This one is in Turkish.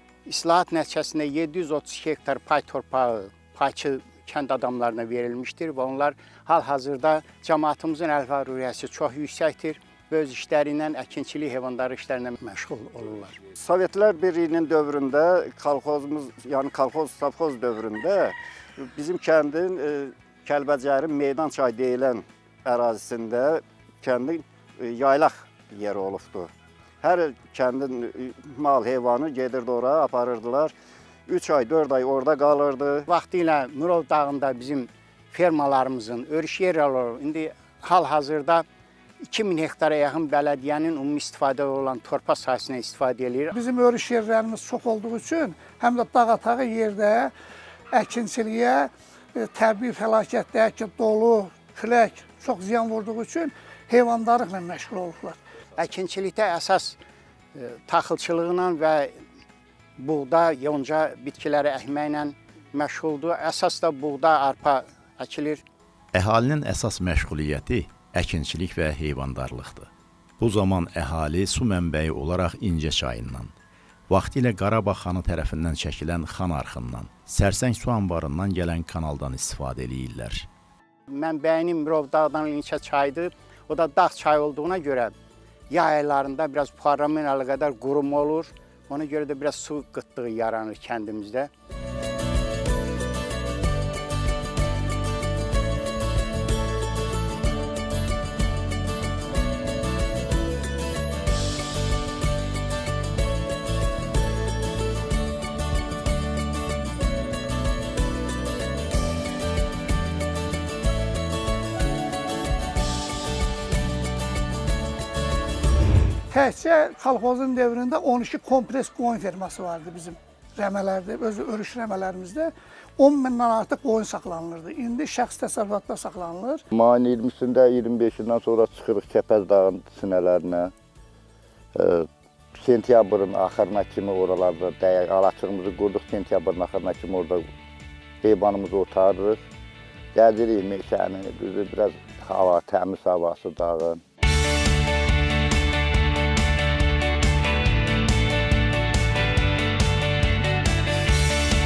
islahat nəticəsində 732 hektar pay torpağı payçı kənd adamlarına verilmişdir və onlar hal-hazırda cəmaatımızın əlva-ruhiyyəsi çox yüksəkdir və öz işləri ilə, əkinçilik, heyvandarlıq işlərinə məşğul olurlar. Sovetlər Birliyinin dövründə kolxozumuz, yəni kolxoz savxoz dövründə bizim kəndin e, Kəlbəcərin Meydan çay deyilən ərazisində kəndin e, yaylaq yeri olubdu. Hər kəndin e, mal heyvanı gedirdi ora, aparırdılar. 3 ay, 4 ay orada qalırdı. Vaxtilə Nurov dağında bizim fermalarımızın örüş yeri olur. İndi hal-hazırda 2000 hektara yaxın bələdiyyənin ümumi istifadə olan torpaq sahəsinə istifadə edir. Bizim örüş yerlərimiz çox olduğu üçün həm də dağ-atağı yerdə əkinçiliyə e, təbii fəlakətlər ki, dolu, külək çox ziyan vurduğu üçün heyvandarlıqla məşğul olublar. Əkinçilikdə əsas e, taxılçılıqla və buğda, yonca bitkiləri əkməklə məşğuldur. Əsas da buğda, arpa əkilir. Əhalinin əsas məşğuliyyəti əkinçilik və heyvandarlıqdır. Bu zaman əhali su mənbəyi olaraq İncə çayından, vaxtilə Qarabağ xanı tərəfindən çəkilən xan arxından, Sərsəng su anbarından gələn kanaldan istifadə eləyirlər. Mənbəyinin Mirov dağdan İnçə çayıdır. O da dağ çayı olduğuna görə yay aylarında biraz buxarlama ilə qədər qurum olur. Ona görə də biraz su qıtlığı yaranır kəndimizdə. Təkcə kolxozun dövründə 12 kompres qoyun ferması vardı bizim rəmələrdə, öz örüş rəmələrimizdə 10 mindən artıq qoyun saxlanılırdı. İndi şəxs təsərrüfatda saxlanılır. Mayın 20-sində, 25-dən sonra çıxırıq Kəpəz dağın sinələrinə. E, sentyabrın axırına kimi oralarda dəyək alaçığımızı qurduq. Sentyabrın axırına kimi orada heyvanımızı otarırıq. Gəzirik meşəni, biraz hava, təmiz havası dağın.